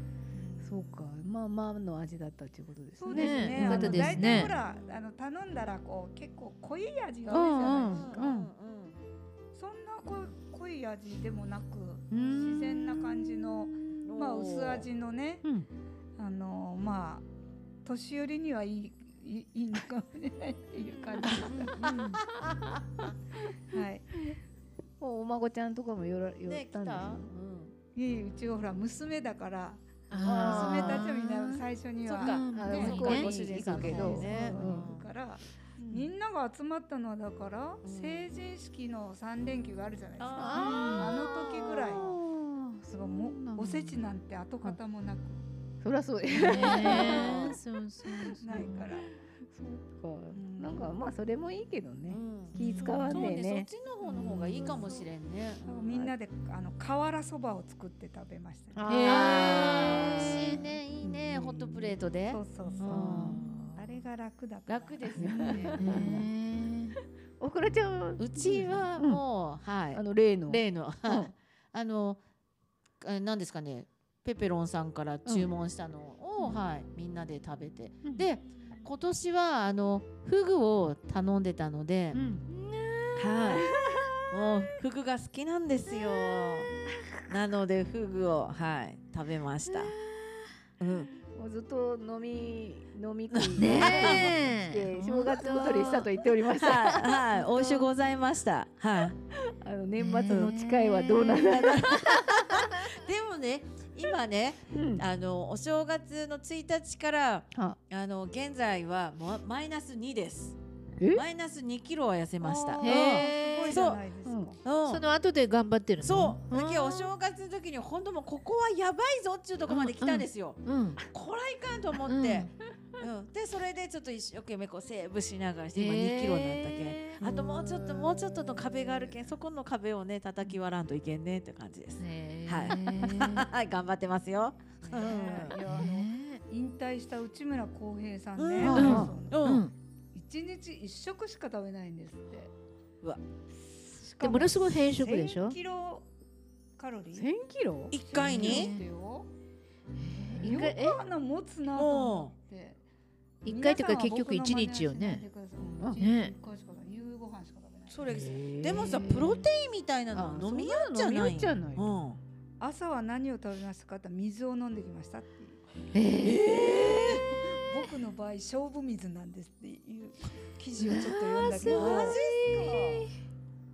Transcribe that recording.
そうかまあまあの味だったということですそうねですねね。よかあったのです大体ねほら、あの頼んだらこう結構濃い味が多いじゃないですか。うんうんそんなこ濃い味でもなく、うん自然な感じのうんまあ薄。味のね、うんあのまあ年寄りにはいいいいいいのかもしれないっていう感じ。 はい。おお孫ちゃんとかもよら寄ねっ来たた。んうですよんいいうちはほら娘だからあー娘たちはみんな最初にそっはか。うんあね向こうねご主人さんの行くけどねそう行くから、みんなが集まったのはだから、うん成人式の三連休があるじゃないですか。ああの時ぐらいーすごいもおせちなんて跡形もなくそりゃそうですねえそうそうそうないから、そうかんなんかまあそれもいいけどうねん気使わそんうでねね。そっちの方の方がいいかもしれんね。みんなであの瓦そばを作って食べましたね、へあーー美味しいねいいねホットプレートでそ。うそうそう、うんあれが楽だから楽ですよね。ね おくらちゃんはうちはもうはいあ。の例の例の、あのあ何ですかねペペロンさんから注文したのを、はい、みんなで食べて、うんで今年はあのフグを頼んでたので、はい、もうフグが好きなんですよなのでフグを、はい、食べました、うん、もうずっと飲み飲み食えいしてね正月太りしたと言っておりましたはい、はい、美味しゅうございましたはいあの年末の誓いはどうなんだろう でもね今ねうんあのお正月の1日からああの現在はもうマイナス2ですえ。マイナス2キロは痩せました。あうーんへーすごいじゃないですか、うんうんその後で頑張ってるのそう。だけどおう正月の時に本当もうここはやばいぞっていうとこまで来たんですよ。んこらいかんと思って。うん。でそれでちょっと一生懸命こうセーブしながらして今2キロになったけん。けあともうちょっともうちょっとの壁があるけんそこの壁をね叩き割らんといけんねって感じです。ねはいねはい頑張ってますよ。ねえいやあの引退した内村航平さんね、ダうんイソンのう。うんん一日一食しか食べないんですってうわしでものすごい偏食でしょ1000キロカロリー千キロ一回に。よ一回えくあんな持つなと思って一回というか結局一日よね。皆さんは僕の真似はしないでくださいうん一日一回しか食べない夕ご飯しか食べない。それでもさプロテインみたいなのは飲み屋じゃない。飲み屋じゃないうん。朝は何を食べましたかって水を飲んできましたっていう。僕の場合勝負水なんですっていう記事をちょっと読んだけど。うわー